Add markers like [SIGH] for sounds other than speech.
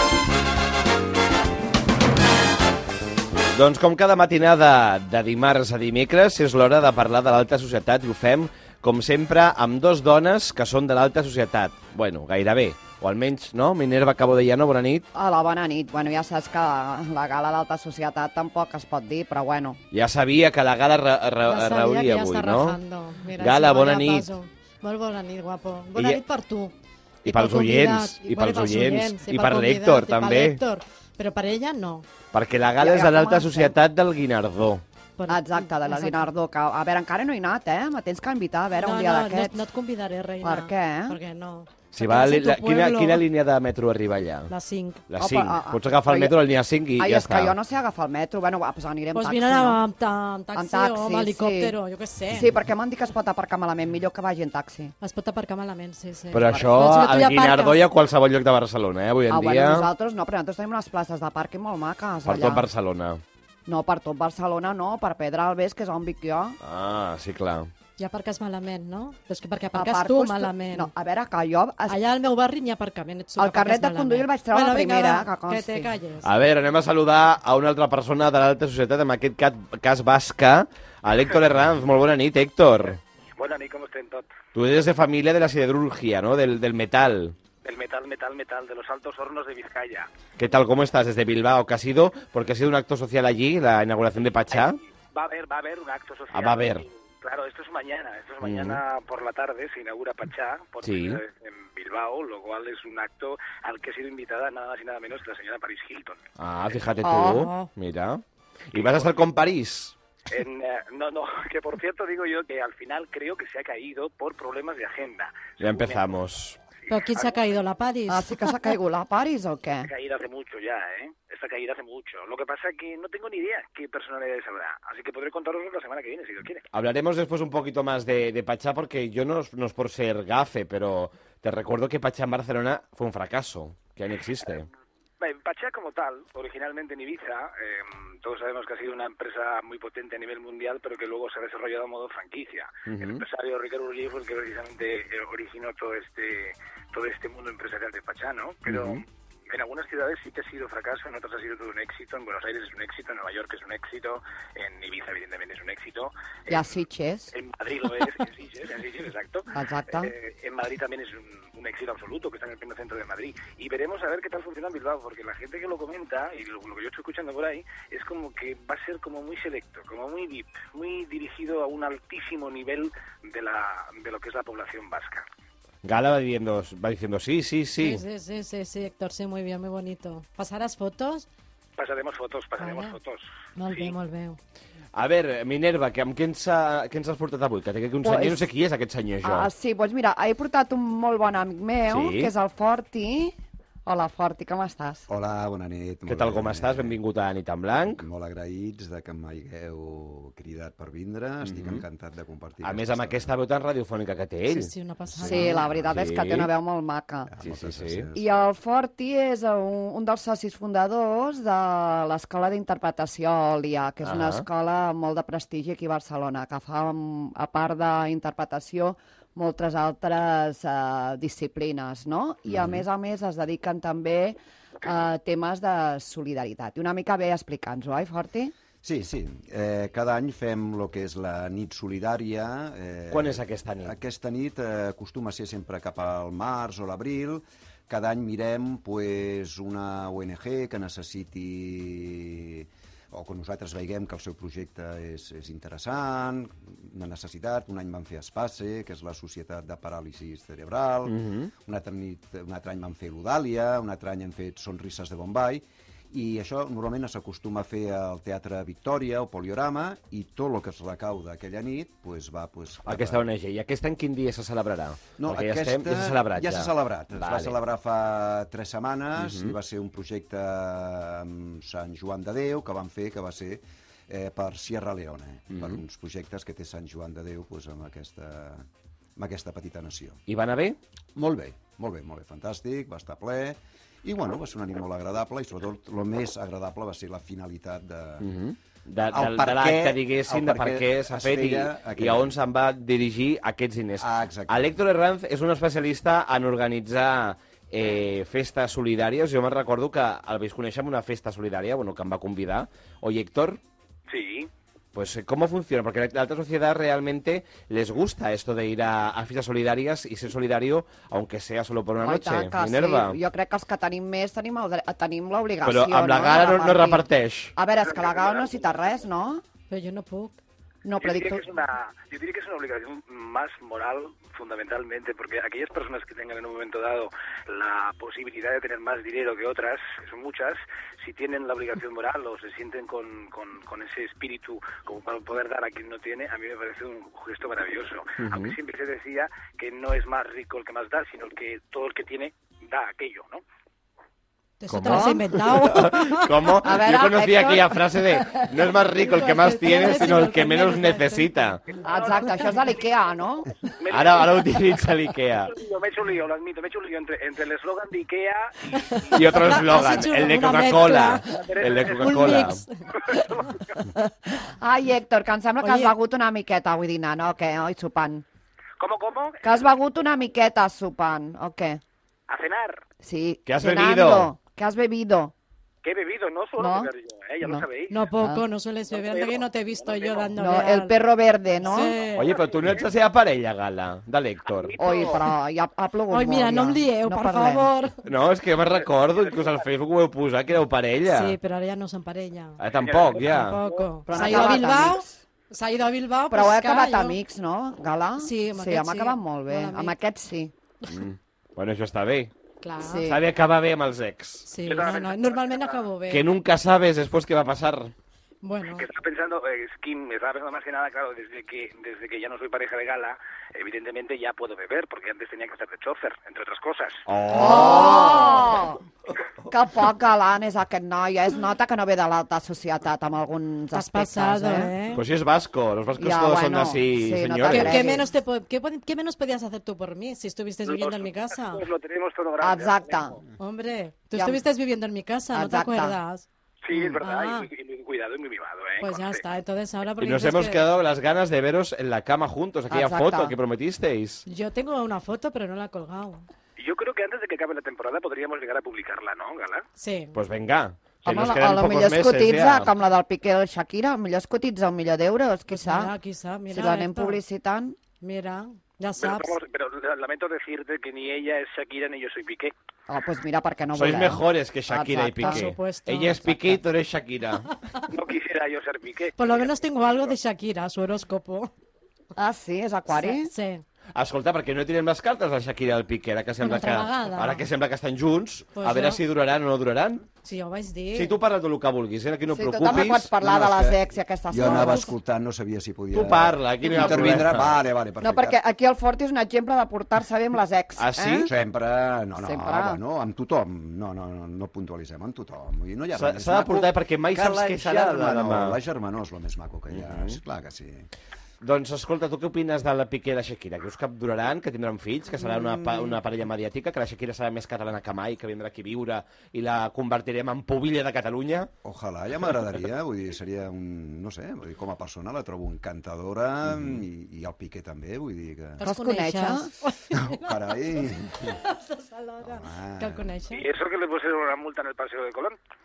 Doncs com cada matinada de dimarts a dimecres és l'hora de parlar de l'alta societat i ho fem, com sempre, amb dos dones que són de l'alta societat. Bueno, gairebé. O almenys, no? Minerva Cabo de Llano, bona nit. Hola, bona nit. Bueno, ja saps que la gala d'alta societat tampoc es pot dir, però bueno. Ja sabia que la gala re, re, Ja sabia que reuria ja avui, està no? rajando. Mira, gala, se me bona la nit. paso. Molt bona nit, guapo. Bona I- nit per tu. I pels pel oients, convidat, i bueno, pels oients, i pel per convidat, l'Hèctor, i per també. l'Hèctor. Però per ella no. Perquè la gala Ja, és ja de l'alta comencem. societat del Guinardó. Per... Exacte, de la Exacte. Guinardó. Que, a veure, encara no he anat, eh? Me tens que invitar, a veure, no, un dia no, d'aquests. No, no et convidaré, reina. Per què? Perquè no. eh? Si Perquè va, no sé li- tu la, quina, pueblo. quina línia de metro arriba allà? La 5. La Opa, 5. ah, ah. Pots agafar el Ai, metro a la línia 5 i Ai, ja és que està. jo no sé agafar el metro. Bueno, va, pues aniré amb Pues taxi, Doncs mira, no? amb, ta, amb taxi, En taxi, o amb sí. helicòptero, jo què sé. Sí, perquè m'han dit que es pot aparcar malament, millor que vagi en taxi. Es pot aparcar malament, sí, sí. Però això, Però si no, tu al ja Guinardó aparques. i a qualsevol lloc de Barcelona, eh? Avui en Ah, dia, bueno, nosaltres no, però nosaltres tenim unes places de pàrquing molt maques per allà. tot Barcelona. No, per tot Barcelona no, per Pedralbes, que és on vic jo. Ah, sí, clar. Ja aparques malament, no? Però és que perquè aparques Aparco tu els tu- malament. No, a veure, que jo... Es... Allà al meu barri n'hi ha aparcament. Ets tu, El que aparques carnet de conduir el malament. vaig treure la vinga, primera, va, que consti. Que te calles. A veure, anem a saludar a una altra persona de l'alta societat, en aquest cat, cas basca, a l'Héctor Herranz. Molt bona nit, Héctor. Bona nit, com estem tots? Tu eres de família de la siderurgia, ¿no? Del, del metal. Del metal, metal, metal, de los altos hornos de Vizcaya. ¿Qué tal? ¿Cómo estás desde Bilbao? ¿Qué ha sido? Porque ha sido un acto social allí, la inauguración de Pachá. Va a haber, va a haber un acto social. Ah, va a haber. Claro, esto es mañana, esto es mañana por la tarde, se inaugura Pachá por Sí. primera vez en Bilbao, lo cual es un acto al que ha sido invitada nada más y nada menos que la señora Paris Hilton. Ah, fíjate Ah. tú. Mira. Y vas a estar con París. En, eh, no, [LAUGHS] no, que por cierto digo yo que al final creo que se ha caído por problemas de agenda. Ya empezamos. Però qui s'ha caído? La Paris? Ah, sí que s'ha caigut la Paris o què? Esta caída hace mucho ya, ¿eh? Esta caída hace mucho. Lo que pasa que no tengo ni idea qué personalidades habrá, así que podré contaros la semana que viene, si lo quiere. Hablaremos después un poquito más de, de Pachá, porque yo no, no es por ser gafe, pero te recuerdo que Pachá en Barcelona fue un fracaso, que ya no existe. Bé, Pachá como tal, originalmente en Ibiza, eh, todos sabemos que ha sido una empresa muy potente a nivel mundial, pero que luego se ha desarrollado a modo franquicia. El Ujú. empresario Ricardo Urgell fue el que precisamente eh, originó todo este, todo este mundo empresarial de Pachá, ¿no? Pero Ujú. en algunas ciudades sí que ha sido fracaso, en otras ha sido todo un éxito, en Buenos Aires es un éxito, en Nueva York es un éxito, en Ibiza evidentemente es un éxito, I a Sitges, en Madrid lo es, en Sitges, en Sitges, exacto. exacte. Eh, en Madrid también es un, un éxito absoluto, que está en el pleno centro de Madrid. Y veremos a ver qué tal funciona en Bilbao, porque la gente que lo comenta, y lo, lo que yo estoy escuchando por ahí, es como que va a ser como muy selecto, como muy VIP, muy dirigido a un altísimo nivel de, la, de lo que es la población vasca. Gala va diciendo, va diciendo sí, sí, sí. Sí, sí, sí, sí, sí, Héctor, sí, muy bien, muy bonito. ¿Pasarás fotos? Pasaremos fotos, pasaremos Vaya. fotos. Molt Sí. bé, molt bé. A veure, Minerva, que amb què ens, ha, què ens has portat avui? Que, que un Pues- senyor, no sé qui és aquest senyor, jo. Ah, sí, doncs mira, he portat un molt bon amic meu, Sí? que és el Forti. Hola, Forti, com estàs? Hola, bona nit. Què tal, com estàs? Benvingut a Nit en Blanc. Molt agraïts de que m'hagueu cridat per vindre. Estic Mhm. encantat de compartir A més, amb aquesta veu tan radiofònica que té ell. Sí, sí, una passada. Sí, la veritat és que Sí. té una veu molt maca. Sí, sí, sí. I el Forti és un, un dels socis fundadors de l'Escola d'Interpretació Òlia, que és una Ah. escola molt de prestigi aquí a Barcelona, que fa, mm, a part d'interpretació, moltes altres eh, disciplines, no? I, Mhm. a més a més, es dediquen també a temes de solidaritat. I una mica bé explica'ns-ho, oi, Forti? Sí, sí. Eh, cada any fem el que és la nit solidària. Eh, Quan és aquesta nit? Aquesta nit eh, acostuma a ser sempre cap al març o l'abril. Cada any mirem pues, una ONG que necessiti o que nosaltres veiem que el seu projecte és, és interessant, una necessitat. Un any van fer Espace, que és la Societat de Paràlisi Cerebral, un, altre nit, un altre any van fer Ludàlia, un altre any han fet Sonrises de Bombay, i això normalment s'acostuma a fer al Teatre Victòria o Poliorama, i tot el que es recauda aquella nit pues, va... Pues, cap a- Aquesta ONG. I aquest any quin dia se celebrarà? no, Perquè aquesta ja, estem, ja s'ha celebrat. Ja s'ha celebrat. Es va Vale. Mhm. celebrar fa tres setmanes i va ser un projecte amb Sant Joan de Déu que van fer, que va ser eh, per Sierra Leone, per Mhm. uns projectes que té Sant Joan de Déu doncs, amb, aquesta, amb aquesta petita nació. I va anar bé? Molt bé, molt bé, molt bé, fantàstic, va estar ple, Mhm. i bueno, va ser una nit molt agradable i sobretot el més agradable va ser la finalitat de, de, El del- de per l'acte, què- diguéssim, el de per per què què s'ha es fet i, feia aquell i a on acte. se'n va dirigir aquests diners. Ah, exacte. L'Héctor Herranz és un especialista en organitzar eh, festes solidàries. Jo me'n recordo que el vaig conèixer en una festa solidària, bueno, que em va convidar. Oye, Héctor, Sí, Pues, eh, ¿cómo funciona? Porque a la alta sociedad realmente les gusta esto de ir a, a fiestas solidarias y ser solidario, aunque sea solo por una Home, i noche. tant que Minerva. Sí. Jo crec que els que tenim més tenim, el, dre- tenim l'obligació. Però amb la no, gala de no, no repartir. reparteix. A veure, és que la gala no necessita res, no? Però jo no puc. No, Yo però dic diría, que tu... es una, yo diría que es una obligación más moral fundamentalmente, porque aquellas personas que tengan en un momento dado la posibilidad de tener más dinero que otras, que son muchas, si tienen la obligación moral o se sienten con, con- con ese espíritu como para poder dar a quien no tiene, a mí me parece un gesto maravilloso. Aunque siempre se decía que no es más rico el que más da, sino el que todo el que tiene da aquello, ¿no? Eso te ¿Cómo? lo has inventado. ¿Cómo? A ver, Yo conocía Héctor. aquella frase de no es más rico el que más tiene, sino el que menos necesita. Exacte, això és de l'IKEA, no? Me- Ahora, ahora utiliza el IKEA. Me he hecho un lío, me he hecho un lío, lo admito, me he hecho un lío entre, entre el eslogan de Ikea [LAUGHS] y Y otro eslogan, Has hecho el de una Coca-Cola. mezcla. El de Un Coca-Cola. mix. Ai, Héctor, que em sembla que Oye. has begut una miqueta avui dinar, no? O què? Oi, sopant. ¿Cómo, cómo? Que has begut una miqueta sopant, o què? A cenar. Sí. ¿Qué has cenando. bebido? ¿Qué has bebido? Que he bebido, no solo No. beber yo, ¿eh? ya No. lo sabéis. No poco, no sueles beber. Anda que no te he visto No yo bebo. Ah. No, dándole el al- perro verde, no? Sí. Oye, però tu no ets la seva parella, Gala, de l'Héctor. Oi, però ja ha plogut Ay, mira, molt, no ja. em dieu, no por parlem. favor. No, és que me'n recordo, inclús al Facebook ho heu posat, que éreu parella. Sí, pero ahora ya no son parella. Ah, tampoc, ja. Tampoco. Però han Se ha ido a acabat Bilbao. amics. Se ha ido a Bilbao. Però ho he pues, acabat clar, jo- amics, no, Gala? Sí, amb sí, aquest hem sí, acabat molt bé. molt Amb amic. aquest sí. Bueno, això està bé. Clar. Sí. S'ha d'acabar bé amb els ex. Sí, no, no, normalment acabo bé. Que nunca sabes después qué va a pasar. Bueno, Que estaba pensando, eh, es Kim, me estaba pensando más que nada, claro, desde que desde que ya no soy pareja de gala, evidentemente ya puedo beber, porque antes tenía que estar de chofer, entre otras cosas. Oh! [LAUGHS] Que poc galant és aquest noi. eh? Es nota que no ve de l'alta societat amb alguns t'has aspectes, pasado, eh? eh? Pues si es vasco, los vascos Ya, todos son bueno, así, sí, no te ¿Qué, señores. creas. qué menos te, po- qué, po- qué menos podías hacer tú por mí si estuviste viviendo en mi casa? Nosotros lo tenemos todo grande. Exacte. Hombre, tú Ya. estuviste viviendo en mi casa, ¿no te Exacto. acuerdas? Sí, es verdad, Ah. y, muy, y muy cuidado y muy mimado, ¿eh? Pues ya Conste. está, entonces ahora Y porque nos dices hemos que- quedado con las ganas de veros en la cama juntos, aquella Exacto. foto que prometisteis. Yo tengo una foto, pero no la he colgado. Yo creo que antes de que acabe la temporada podríamos llegar a publicarla, ¿no, Gala? Sí. Pues venga, que Home, nos a quedan lo pocos millor es meses cotitza, ya. com la del Piqué del Shakira, a lo millor es cotitza un milió d'euros, Mira, quizá. quizá, mira. Si l'anem esto. publicitant... Mira, ya Pero, sabes. vamos, pero la- lamento decirte que ni ella es Shakira ni yo soy [LAUGHS] Piqué. Oh, doncs pues mira, per què no Sois voleu? mejores que Shakira Exacto. y Por Piqué. supuesto, Ella es exacto. Piqué y tú eres Shakira. No quisiera yo ser Piqué. Por lo menos tengo algo de Shakira, su horóscopo. Ah, sí? És aquari? Sí. sí. Escolta, per què no tirem les cartes a Shakira i al Piqué? Ara que sembla, Una que, altra vegada. ara que, sembla que estan junts, Pues a veure jo. si duraran o no duraran. Sí, ho vaig dir. Si tu parles del que vulguis, eh? aquí no et sí, preocupis. tothom em pots parlar No, de no, és les que ex i aquestes Jo anava coses. escoltant, no sabia si podia... Tu parla, aquí no hi ha Intervindre, problema. vale, vale, perfecte. No, perquè aquí el Forti és un exemple de portar-se bé amb les ex. Ah, sí? Eh? Sempre, no, no, Sempre. bueno, amb tothom. No, no, no, no puntualitzem amb tothom. Vull dir, no hi ha S'ha- res més s'ha de maco portar perquè mai que saps la què serà de germanor. demà. Mhm. La germanor és el més maco que hi ha, sí, clar que sí. Doncs escolta, tu què opines de la Piqué i la Shakira? Creus que duraran, que tindran fills, que serà una, Mm. pa- una parella mediàtica, que la Shakira serà més catalana que mai, que vindrà aquí a viure i la convertirem en pubilla de Catalunya? Ojalà, ja m'agradaria, vull dir, seria un... No sé, vull dir, com a persona la trobo encantadora Mhm. i, i el Piqué també, vull dir que... Que Els els coneixes? [LAUGHS] Oh, carai! Estàs a l'hora [LAUGHS] que el coneixes. Y eso que le pusieron una multa en el Paseo de Colón.